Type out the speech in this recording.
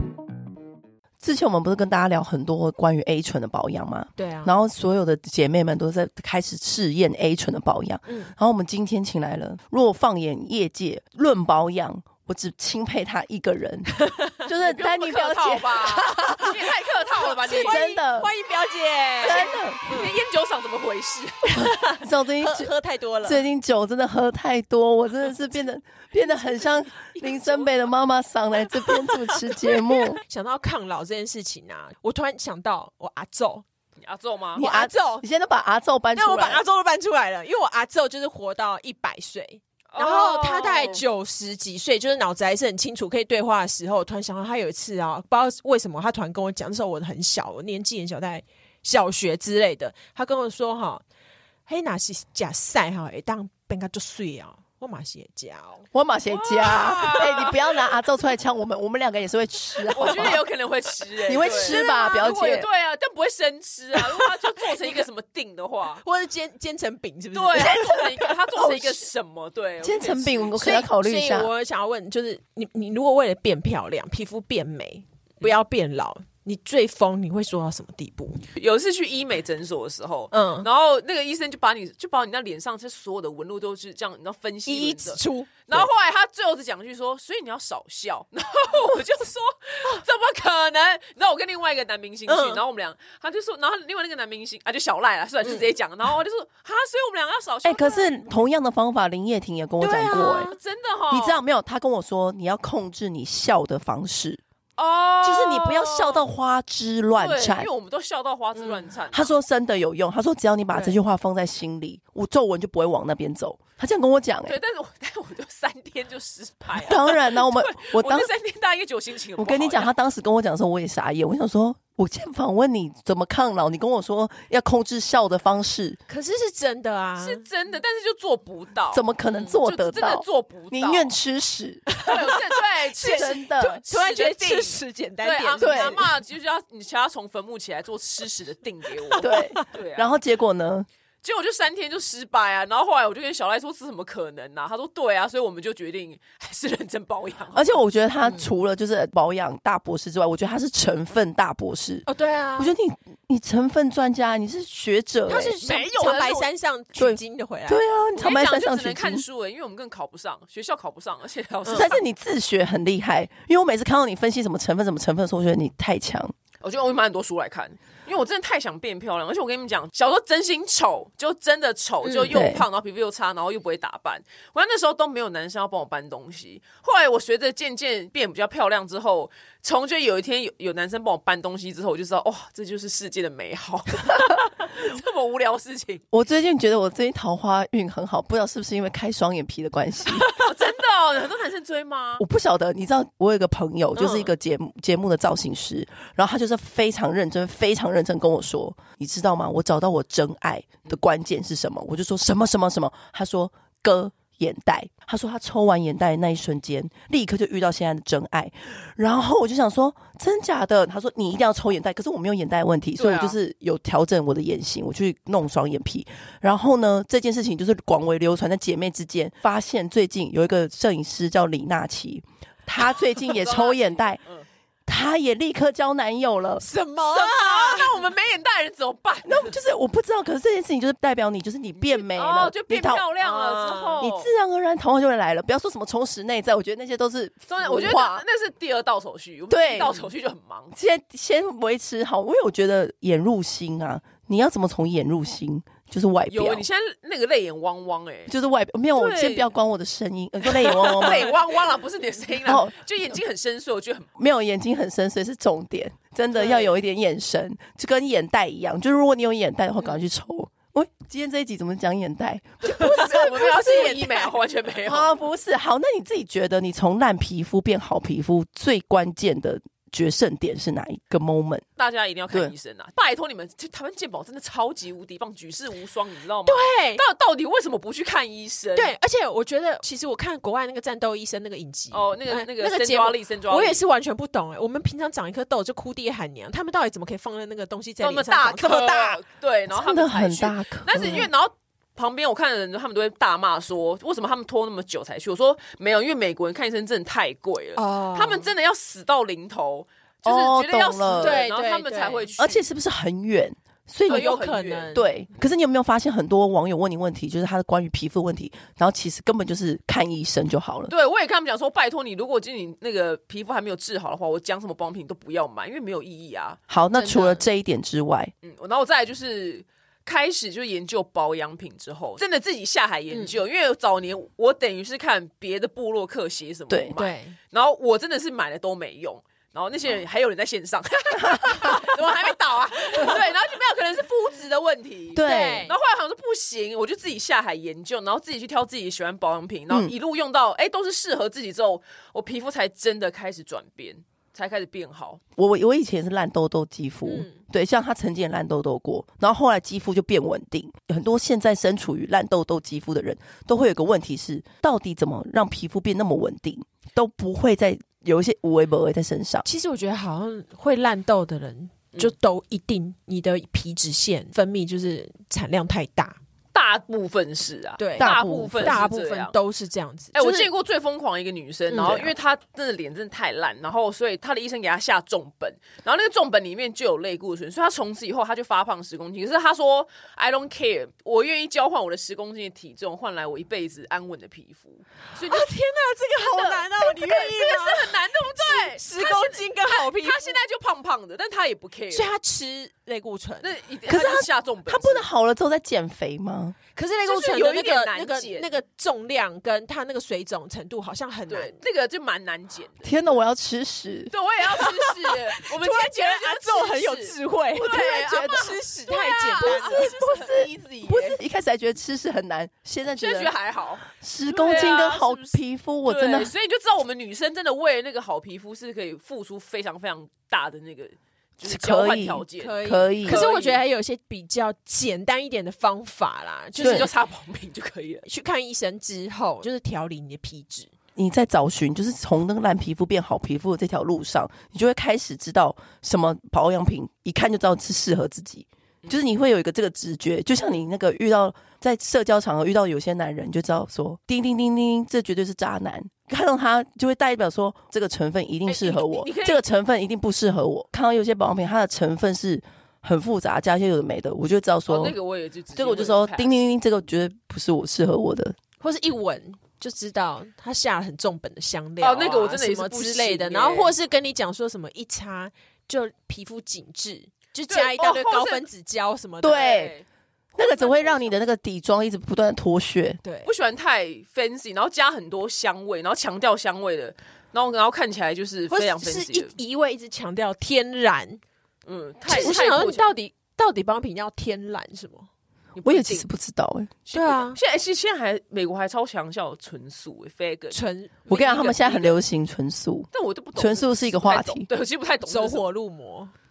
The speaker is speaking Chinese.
之前我们不是跟大家聊很多关于 A 醇的保养吗？对啊，然后所有的姐妹们都在开始试验 A 醇的保养。嗯然后我们今天请来了，如果放眼业界论保养，我只钦佩她一个 人，就是丹妮表姐，吧， 你也太客套了吧？你 是真的欢迎表姐， 真的，你的烟酒嗓怎么回事？赵真喝喝太多了，最近酒真的喝太多，我真的是变得变得很像林森北的妈妈桑来这边主持节目。想到抗老这件事情啊，我突然想到我阿昼，你阿昼吗你？我阿阿昼你，现在都把阿昼搬但出我把来阿，昼都搬出来了，因为我阿昼就是活到一百岁。然后他大概哦九十几岁，就是脑子还是很清楚，可以对话的时候，突然想到他有一次啊，不知道为什么他突然跟我讲，那时候我很小，我年纪很小，大概小学之类的，他跟我说哈，嘿，哪是假赛哈，哎，当变个就睡啊，我马是会假哦。，我马鞋家。哎、你不要拿阿昼出来呛我们，我们两个也是会吃、啊。 我觉得有可能会吃、欸，你会对吃吧，表如果有姐？对啊，但不会生吃啊。如果他就做成一个什么定的话 或者煎煎成饼，是不是？对，他做成一个，他做成一个什么？对，煎哦成饼，我可所能以要考虑一下所以。我想要问，就是你你如果为了变漂亮、皮肤变美，不要变老，你最疯你会说到什么地步？有一次去医美诊所的时候，嗯，然后那个医生就把你就把你那脸上这所有的纹路都是这样，你知道分析一一轮着指出。然后后来他最后只讲一句说：“所以你要少笑。”然后我就 说：“怎么可能？”然后我跟另外一个男明星去，嗯然后我们俩他就说，然后另外那个男明星啊就小赖啦，是吧？就直接讲，然后我就说：“啊，所以我们俩要少嗯笑。啊哎、可是同样的方法，林叶婷也跟我对讲啊过、哎、真的哦哈、你知道没有？她跟我说，你要控制你笑的方式，哦，就是你不要笑到花枝乱对颤因为。我们都笑到花枝乱颤。他说真的有用，他说只要你把这句话放在心里，我皱纹就不会往那边走。他这样跟我讲、欸，对，但是我 但我就三天就失败了。当然啦，我们 我我当那三天大概就心情很不我好跟你讲，这样他当时跟我讲的时候，我也傻眼，我想说，我现在访问你怎么抗老，你跟我说要控制笑的方式，可是是真的啊，是真的，但是就做不到，嗯怎么可能做就得真的到？做不到，宁愿吃 屎，对真的 对，确实真的。突然觉得是的定吃屎简单对，点，阿对阿妈就是要你想要从坟墓起来做吃屎的定给我。对， 对啊，然后后结果呢？结果就三天就失败啊，然后后来我就跟小赖说这怎么可能呢、啊？他说对啊，所以我们就决定还是认真保养。而且我觉得他嗯除了就是保养大博士之外，我觉得他是成分大博士。哦，对啊我，觉得你你成分专家，你是学者、欸，他是没有从人白我山上对取经的回来，对啊，你长我跟白你山讲，就上只去能看书欸了，因为我们更考不上，学校考不上，而且老师，但是你自学很厉害，因为我每次看到你分析什么成分、什么成分的时候，我觉得你太强。我觉得我会买很多书来看，因为我真的太想变漂亮。而且我跟你们讲，小时候真心丑，就真的丑，嗯就又对胖，然后皮肤又差，然后又不会打扮。我那时候都没有男生要帮我搬东西。后来我随着渐渐变比较漂亮之后，从就有一天有有男生帮我搬东西之后，我就知道哇、这就是世界的美好。 这么无聊的事情，我最近觉得我最近桃花运很好，不知道是不是因为开双眼皮的关系，哦真的哦，有很多男生追吗我？不晓得。你知道，我有一个朋友，就是一个节目节目的造型师，然后他就是非常认真、非常认真跟我说，你知道吗？我找到我真爱的关键是什么？我就说什么什么什么，他说割。眼袋，他说他抽完眼袋的那一瞬间，立刻就遇到现在的真爱。然后我就想说，真假的？他说你一定要抽眼袋，可是我没有眼袋问题，所以对我啊就是有调整我的眼型，我去弄双眼皮。然后呢，这件事情就是广为流传在姐妹之间。发现最近有一个摄影师叫李娜琪，她最近也抽眼 袋嗯，她也立刻交男友了。 什么啊？啊，那我们没眼袋的人怎么办？那我就是我不知道，可是这件事情就是代表你，就是你变美了，哦，就变你桃啊漂亮了之后，你自然而然桃花就会来了。不要说什么充实内在，我觉得那些都是真的，我觉得浮夸那那是第二道手续，我们对第一道手续就很忙。先先维持好，因为我觉得眼入心啊，你要怎么从眼入心，就是外表有，，你现在那个泪眼汪汪哎、就是外表。没有，我对先不要管我的声音，呃，就泪眼汪 汪吗？泪汪汪啦，不是你的声音啦哦，就眼睛很深邃，我觉得很没有眼睛很深邃是重点，真的对要有一点眼神，就跟眼袋一样。就是如果你有眼袋的话，赶快去抽。喂、今天这一集怎么讲眼袋？不是我们要不是是哦医美啊，完全没有。啊，不是，好，那你自己觉得你从烂皮肤变好皮肤最关键的决胜点是哪一个 moment？大家一定要看对医生啊！拜托你们，这台湾健保真的超级无敌棒，举世无双，你知道吗？对到到底为什么不去看医生？对，而且我觉得，其实我看国外那个战斗医生那个影集，哦那个哎那个那个节 Sandra 目 Lee，Sandra，我 Lee 也是完全不懂哎。我们平常长一颗痘就哭爹喊娘，他们到底怎么可以放在那个东西在那么脸上大长这么颗大？，对，然后他真们的才很去大颗，但是因为然后。旁边我看的人，他们都会大骂说：“为什么他们拖那么久才去？”我说：“没有，因为美国人看医生真的太贵了，哦他们真的要死到临头，就是哦觉得要懂死了对，对然后对他们才对会去。而且是不是很远？所以呃你很有又很可远能，对，可是你有没有发现很多网友问你问题，就是他的关于皮肤问题，然后其实根本就是看医生就好了。对，我也跟他们讲说，拜托你，如果今天你那个皮肤还没有治好的话，我讲什么保养品都不要买，因为没有意义啊。好，那真的除了这一点之外，嗯，然后再来就是开始就研究保养品之后，真的自己下海研嗯究，因为早年我等于是看别的部落客写什么对买，对，然后我真的是买了都没用。然后那些人嗯还有人在线上， 怎么还没倒啊？对，然后就没有可能是肤质的问题。对然后后来好像说不行，我就自己下海研究，然后自己去挑自己喜欢保养品，然后嗯一路用到哎、都是适合自己之后，我皮肤才真的开始转变，才开始变好。我我我以前也是烂痘痘肌肤，对，像他曾经也烂痘痘过，然后后来肌肤就变稳定。很多现在身处于烂痘痘肌肤的人，都会有个问题是，到底怎么让皮肤变那么稳定，都不会再有一些无为不为在身上。其实我觉得好像会烂痘的人，嗯就都一定你的皮脂腺分泌就是产量太大，大部分是啊，对大大部部分分是大部这分样都是这样子。哎、我就是见过最疯狂的一个女生，嗯然后对啊因为她真的脸真的太烂，然后所以她的医生给她下重本，然后那个重本里面就有类固醇，所以她从此以后她就发胖十公斤。可是她说 I don't care，我愿意交换我的十公斤的体重，换来我一辈子安稳的皮肤。所以就、哦天哪，这个好难哦，你愿意吗？这很难，对不对？十公斤跟好皮肤她现在就胖胖的，但她也不 care，所以他吃类固醇，那一定可是她就她下重本，他不能好了之后再减肥吗？可是类固就是醇有的一那点个难那个减那个重量跟它那个水肿程度好像很难对。那个就蛮难 减的。天哪，我要吃屎！对，我也要吃屎。 我们今天觉得慧，我对 阿嬷吃屎太简不单了。是不是 easy，耶不是一开始还觉得吃屎很难，现在觉现在觉得得还好。十公斤对跟啊好是不是皮肤，我对，真的所以你就知道我们女生真的为了那个好皮肤是可以付出非常非常大的那个就是是交可换以条件，可以可以 可是我觉得还有一些比较简单一点的方法啦，就就是是你就就擦保养品就可以了。去看医生之后，就是调理你的皮脂。你在找寻，就是从那个烂皮肤变好皮肤的这条路上，你就会开始知道什么保养品一看就知道是适合自己，嗯就是你会有一个这个直觉，就像你那个遇到在社交场合遇到有些男人，你就知道说叮叮叮叮，这绝对是渣男。看到他就会代表说，这个成分一定适合我哎你你你可以，这个成分一定不适合我。看到有些保养品，它的成分是很复杂，加一些有的没的，我就知道哦说，，那个我也就直接这个我就说会 pass 叮叮叮，这个绝对不是我适合我的。或是一闻就知道他下了很重本的香料、啊哦那个我真的也是什么不之类的，行然后耶或是跟你讲说什么一擦就皮肤紧致，就对加一大堆哦或是高分子胶什么的，对，哎那个只会让你你的那个底妆一直不断地脱屑。对不喜欢太 fancy，然后加很多香味，然后强调香味的，然后然后看起来就是或非常是是 fancy 的。一一味一直强调天然，嗯，太其实我太想过问强到底到底保养品要天然什么？你不我一也定其实不知道哎、对啊，现在现现在还美国还超强效的纯素 f a g 纯我跟你讲，他们现在很流行纯素，但我都不懂纯素是一个话题不太懂对，我其实不太懂这走是什么。火入魔，